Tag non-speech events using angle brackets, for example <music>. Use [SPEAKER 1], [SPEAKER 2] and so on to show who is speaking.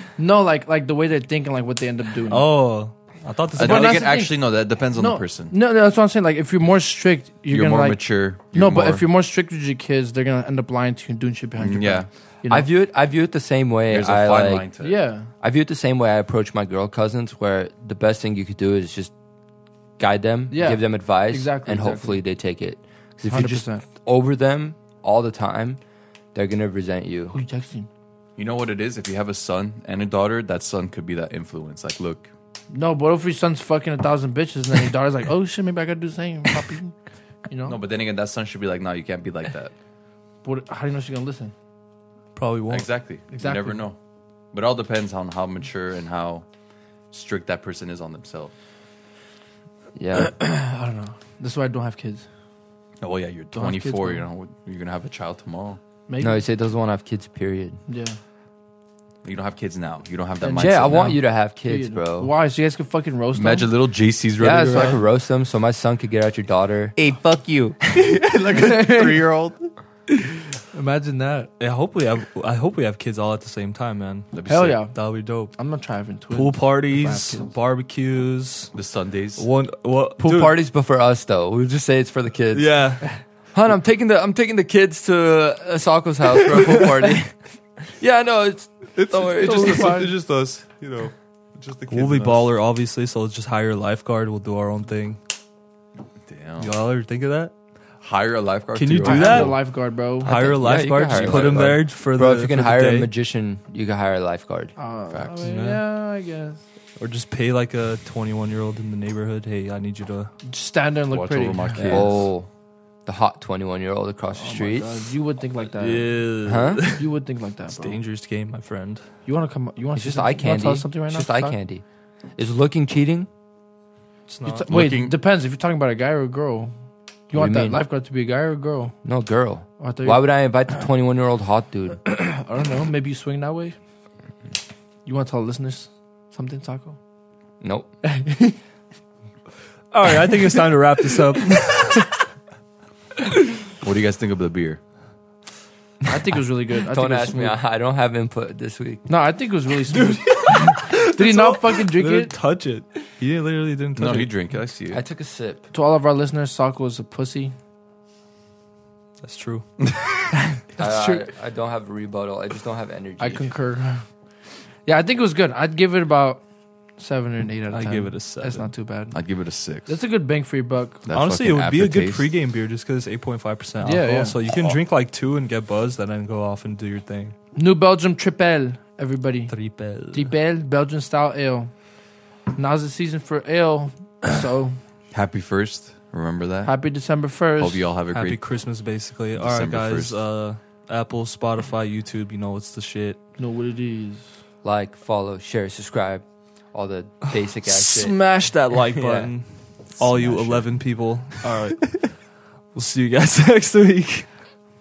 [SPEAKER 1] No, like like the way they're thinking, like what they end up doing.
[SPEAKER 2] Oh, I thought this.
[SPEAKER 3] And
[SPEAKER 1] <laughs> But
[SPEAKER 3] then
[SPEAKER 2] was
[SPEAKER 1] that's
[SPEAKER 3] again,
[SPEAKER 1] the thing.
[SPEAKER 3] actually, no, that depends on
[SPEAKER 1] no,
[SPEAKER 3] the person.
[SPEAKER 1] No, no, that's what I'm saying. Like if you're more strict, you're,
[SPEAKER 3] You're,
[SPEAKER 1] gonna
[SPEAKER 3] more
[SPEAKER 1] like
[SPEAKER 3] mature.
[SPEAKER 1] no.
[SPEAKER 3] you're
[SPEAKER 1] But
[SPEAKER 3] more- Mm,
[SPEAKER 1] if you're more strict with your kids, they're gonna end up lying to you and doing shit behind your
[SPEAKER 3] yeah.
[SPEAKER 1] back. You know?
[SPEAKER 4] I view it I view it the same way
[SPEAKER 3] there's a
[SPEAKER 4] I,
[SPEAKER 3] fine
[SPEAKER 4] like,
[SPEAKER 3] line to that.
[SPEAKER 1] yeah.
[SPEAKER 4] I view it the same way I approach my girl cousins, where the best thing you could do is just guide them,
[SPEAKER 1] Yeah.
[SPEAKER 4] give them advice,
[SPEAKER 1] Exactly,
[SPEAKER 4] and
[SPEAKER 1] exactly.
[SPEAKER 4] hopefully they take it. Because if you
[SPEAKER 1] Hundred
[SPEAKER 4] are just
[SPEAKER 1] percent.
[SPEAKER 4] over them all the time, they're gonna resent you.
[SPEAKER 1] Who you texting?
[SPEAKER 3] You know what it is? If you have a son and a daughter, that son could be that influence. Like, look,
[SPEAKER 1] No, but what if your son's fucking a thousand bitches and then your daughter's like, <laughs> oh shit, maybe I gotta do the same, puppy. You know?
[SPEAKER 3] no, but then again, that son should be like, no, you can't be like that.
[SPEAKER 1] What- how do you know she's gonna listen?
[SPEAKER 2] probably won't.
[SPEAKER 3] Exactly.
[SPEAKER 1] Exactly.
[SPEAKER 3] You never know. But it all depends on how mature and how strict that person is on themselves.
[SPEAKER 4] Yeah,
[SPEAKER 1] I don't know. This is why I don't have kids.
[SPEAKER 3] Oh, well, yeah, you're
[SPEAKER 1] Don't have kids,
[SPEAKER 3] 24. you
[SPEAKER 1] man.
[SPEAKER 3] know, you're gonna have a child tomorrow.
[SPEAKER 1] Maybe.
[SPEAKER 4] no, you say doesn't want to have kids. Period.
[SPEAKER 1] yeah.
[SPEAKER 3] You don't have kids now. You don't have that
[SPEAKER 1] And
[SPEAKER 3] mindset.
[SPEAKER 4] Jay, I want
[SPEAKER 3] now.
[SPEAKER 4] you to have kids,
[SPEAKER 1] Dude,
[SPEAKER 4] bro.
[SPEAKER 1] Why? So you guys can fucking roast
[SPEAKER 3] Imagine little JC's running
[SPEAKER 4] Yeah,
[SPEAKER 3] yeah,
[SPEAKER 4] so I could roast them, so my son could get at your daughter.
[SPEAKER 3] Hey, fuck
[SPEAKER 4] <laughs>
[SPEAKER 3] you. like <laughs> a three year old.
[SPEAKER 1] them. Imagine that.
[SPEAKER 2] I hope we have. I hope we have kids all at the same time, man.
[SPEAKER 1] Hell yeah.
[SPEAKER 2] That'll be dope.
[SPEAKER 1] I'm not driving to
[SPEAKER 2] Pool
[SPEAKER 1] it.
[SPEAKER 2] parties,
[SPEAKER 1] If I have kids.
[SPEAKER 2] barbecues.
[SPEAKER 3] The Sundays.
[SPEAKER 2] One what
[SPEAKER 4] Pool
[SPEAKER 2] dude,
[SPEAKER 4] parties, but for us though, we would just say it's for the
[SPEAKER 2] <laughs>
[SPEAKER 4] kids.
[SPEAKER 2] Yeah,
[SPEAKER 4] Hun, I'm taking the I'm taking the kids to uh, Asako's house for a pool
[SPEAKER 3] <laughs>
[SPEAKER 4] party. <laughs> yeah, no, it's don't worry.
[SPEAKER 1] just us- fine. it's
[SPEAKER 3] just us. You know, just the
[SPEAKER 2] we'll be baller, obviously. So let's just hire a lifeguard. We'll do our own thing.
[SPEAKER 3] Damn.
[SPEAKER 2] Y'all ever think of that?
[SPEAKER 3] Hire a lifeguard.
[SPEAKER 2] Can
[SPEAKER 3] to
[SPEAKER 2] you
[SPEAKER 3] your
[SPEAKER 2] do
[SPEAKER 1] I
[SPEAKER 3] house.
[SPEAKER 1] am
[SPEAKER 2] that?
[SPEAKER 1] the lifeguard, bro.
[SPEAKER 2] Hire a
[SPEAKER 4] yeah, you can
[SPEAKER 2] lifeguard.
[SPEAKER 4] hire
[SPEAKER 2] just
[SPEAKER 4] a
[SPEAKER 2] put him there
[SPEAKER 3] lifeguard.
[SPEAKER 2] for
[SPEAKER 4] Bro,
[SPEAKER 2] the.
[SPEAKER 4] if you can
[SPEAKER 2] for the
[SPEAKER 4] hire a
[SPEAKER 2] day.
[SPEAKER 4] magician, you can hire a lifeguard.
[SPEAKER 1] Uh,
[SPEAKER 3] Facts.
[SPEAKER 1] I mean,
[SPEAKER 2] Yeah.
[SPEAKER 1] yeah, I guess.
[SPEAKER 2] Or just pay like a 21 year old in the neighborhood. Hey, I need you to. uh,
[SPEAKER 1] Just stand there and look
[SPEAKER 3] Watch
[SPEAKER 1] pretty.
[SPEAKER 3] over my
[SPEAKER 1] Oh
[SPEAKER 3] kids.
[SPEAKER 4] Oh, the hot 21 year old across <laughs> the
[SPEAKER 1] my
[SPEAKER 4] street.
[SPEAKER 1] God, you would think like that. <laughs>
[SPEAKER 2] Yeah.
[SPEAKER 4] Huh?
[SPEAKER 1] You would think like that,
[SPEAKER 2] It's a
[SPEAKER 1] bro.
[SPEAKER 2] dangerous game, my friend.
[SPEAKER 1] You want to come? You want
[SPEAKER 4] It's
[SPEAKER 1] to
[SPEAKER 4] just eye
[SPEAKER 1] You wanna
[SPEAKER 4] candy.
[SPEAKER 1] tell us something right
[SPEAKER 4] it's
[SPEAKER 1] now?
[SPEAKER 4] just eye
[SPEAKER 1] Fuck.
[SPEAKER 4] candy. Is looking cheating?
[SPEAKER 2] It's
[SPEAKER 1] You
[SPEAKER 2] not.
[SPEAKER 1] t- wait,
[SPEAKER 3] Looking-
[SPEAKER 1] depends if you're talking about a guy or a girl. You
[SPEAKER 4] What
[SPEAKER 1] want
[SPEAKER 4] do you
[SPEAKER 1] that
[SPEAKER 4] mean?
[SPEAKER 1] lifeguard to be a guy or a girl?
[SPEAKER 4] No, girl.
[SPEAKER 1] I thought you-
[SPEAKER 4] Why would I invite the 21 year old
[SPEAKER 1] <clears throat>
[SPEAKER 4] hot dude?
[SPEAKER 1] I don't know. Maybe you swing that way. You want to tell the listeners something, Taco?
[SPEAKER 4] Nope.
[SPEAKER 2] All right, I think it's time to wrap this <laughs> up.
[SPEAKER 3] What do you guys think of the beer?
[SPEAKER 1] I think it was really good.
[SPEAKER 4] <laughs>
[SPEAKER 1] I think
[SPEAKER 4] don't
[SPEAKER 1] it was
[SPEAKER 4] ask me.
[SPEAKER 1] smooth.
[SPEAKER 4] I, I don't have input this week.
[SPEAKER 1] No, I think it was really
[SPEAKER 4] <laughs>
[SPEAKER 1] smooth. Did he not fucking drink
[SPEAKER 2] didn't
[SPEAKER 1] it?
[SPEAKER 2] touch it. He didn't- literally didn't touch
[SPEAKER 3] No,
[SPEAKER 2] it.
[SPEAKER 3] he drink it. I see
[SPEAKER 4] I
[SPEAKER 3] it.
[SPEAKER 4] took a sip.
[SPEAKER 1] To all of our listeners, Taco is a pussy.
[SPEAKER 2] That's true.
[SPEAKER 4] I,
[SPEAKER 1] <laughs> That's true.
[SPEAKER 4] I, I don't have a rebuttal. I just don't have energy.
[SPEAKER 1] I concur. <laughs> Yeah, I think it was good. I'd give it about seven or an eight out of
[SPEAKER 2] I
[SPEAKER 1] ten.
[SPEAKER 2] give it a seven.
[SPEAKER 1] That's not too bad.
[SPEAKER 3] I'd give it a six.
[SPEAKER 1] That's a good bang for your buck.
[SPEAKER 3] That
[SPEAKER 2] Honestly, it
[SPEAKER 3] fucking
[SPEAKER 2] would be a good
[SPEAKER 3] aftertaste.
[SPEAKER 2] pregame beer just because it's 8.5% alcohol.
[SPEAKER 1] Yeah, yeah.
[SPEAKER 2] So you can drink like two and get buzzed and then go off and do your thing.
[SPEAKER 1] New Belgium Triple, everybody.
[SPEAKER 2] Triple.
[SPEAKER 1] Triple Belgian style ale. Now's the season for ale, so
[SPEAKER 3] Happy first. Remember that.
[SPEAKER 1] happy December first.
[SPEAKER 3] Hope you all have a
[SPEAKER 2] Happy
[SPEAKER 3] great.
[SPEAKER 2] Christmas, basically. All right,
[SPEAKER 3] December
[SPEAKER 2] guys.
[SPEAKER 3] 1st.
[SPEAKER 2] Uh, Apple, Spotify, YouTube, you know what's the shit.
[SPEAKER 1] know what it is.
[SPEAKER 4] like, follow, share, subscribe, all the
[SPEAKER 1] <laughs>
[SPEAKER 4] basic ass shit.
[SPEAKER 2] Smash <laughs> that like
[SPEAKER 4] Yeah.
[SPEAKER 2] button. All you
[SPEAKER 3] Smash it.
[SPEAKER 2] <laughs> 11 people. All right. we'll see you guys next week.